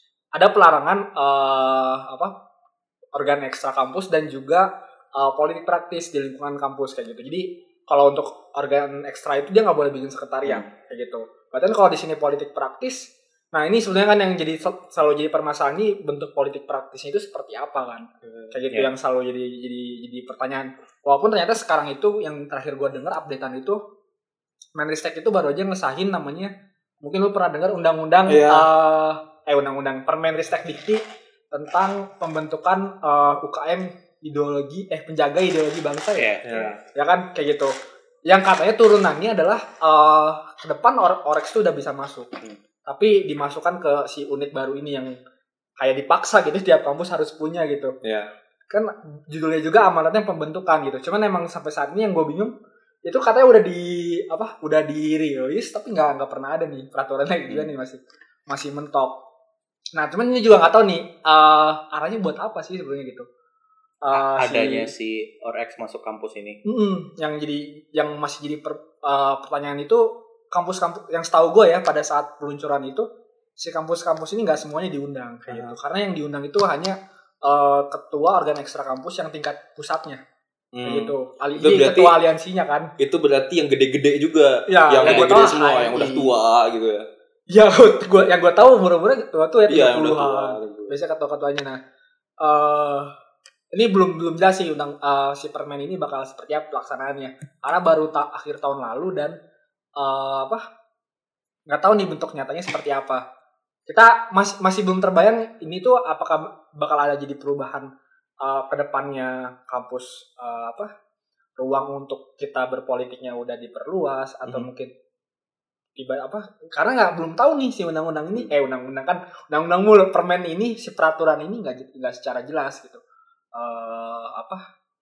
Ada pelarangan eh, apa organ ekstra kampus dan juga eh, politik praktis di lingkungan kampus kayak gitu. Jadi kalau untuk organ ekstra itu dia nggak boleh bikin sekretariat kayak gitu. Berarti kan kalau di sini politik praktis, nah ini sebenarnya kan yang jadi sel- selalu jadi permasalahan ini bentuk politik praktisnya itu seperti apa kan? Kayak gitu Iya. yang selalu jadi jadi jadi pertanyaan. Walaupun ternyata sekarang itu yang terakhir gua dengar updatean itu Menristek itu baru aja ngesahin namanya mungkin lu pernah dengar undang-undang Iya. eh, eh undang-undang Permenristek Dikti tentang pembentukan eh, UKM ideologi eh penjaga ideologi bangsa ya. Iya. ya kan? Kayak gitu. Yang katanya turunannya adalah eh ke depan or Orex itu udah bisa masuk. Tapi dimasukkan ke si unit baru ini yang kayak dipaksa gitu tiap kampus harus punya gitu. Iya. kan judulnya juga amanatnya pembentukan gitu. Cuman emang sampai saat ini yang gue bingung itu katanya udah di apa udah dirilis tapi nggak nggak pernah ada nih peraturannya juga nih masih masih mentok nah cuman ini juga nggak tahu nih eh arahnya buat apa sih sebenarnya gitu Eh, si- Adanya si Orex masuk kampus ini. Mm-mm, yang jadi yang masih jadi per- uh, pertanyaan itu kampus-kampus yang setahu gue ya pada saat peluncuran itu si kampus-kampus ini nggak semuanya diundang kayak gitu karena yang diundang itu hanya uh, ketua organ ekstra kampus yang tingkat pusatnya Hmm. gitu Ali Itu berarti- ketua aliansinya kan Itu berarti yang gede-gede juga. Ya, yang gede-gede semua, yang udah tua gitu ya. Ya gua yang gue tahu umur-umurnya tua tuh ya tiga puluhan biasanya ketua-ketuanya nah eh ini belum belum jelas sih undang eh, si permen ini bakal seperti apa pelaksanaannya. Karena baru ta- akhir tahun lalu dan eh, apa nggak tahu nih bentuk nyatanya seperti apa. Kita masih masih belum terbayang ini tuh apakah bakal ada jadi perubahan eh, ke depannya kampus eh, apa ruang untuk kita berpolitiknya udah diperluas atau Mhm. mungkin tiba apa karena nggak belum tahu nih si undang-undang ini eh undang-undang kan undang-undang mulu permen ini si peraturan ini nggak nggak secara jelas gitu eh apa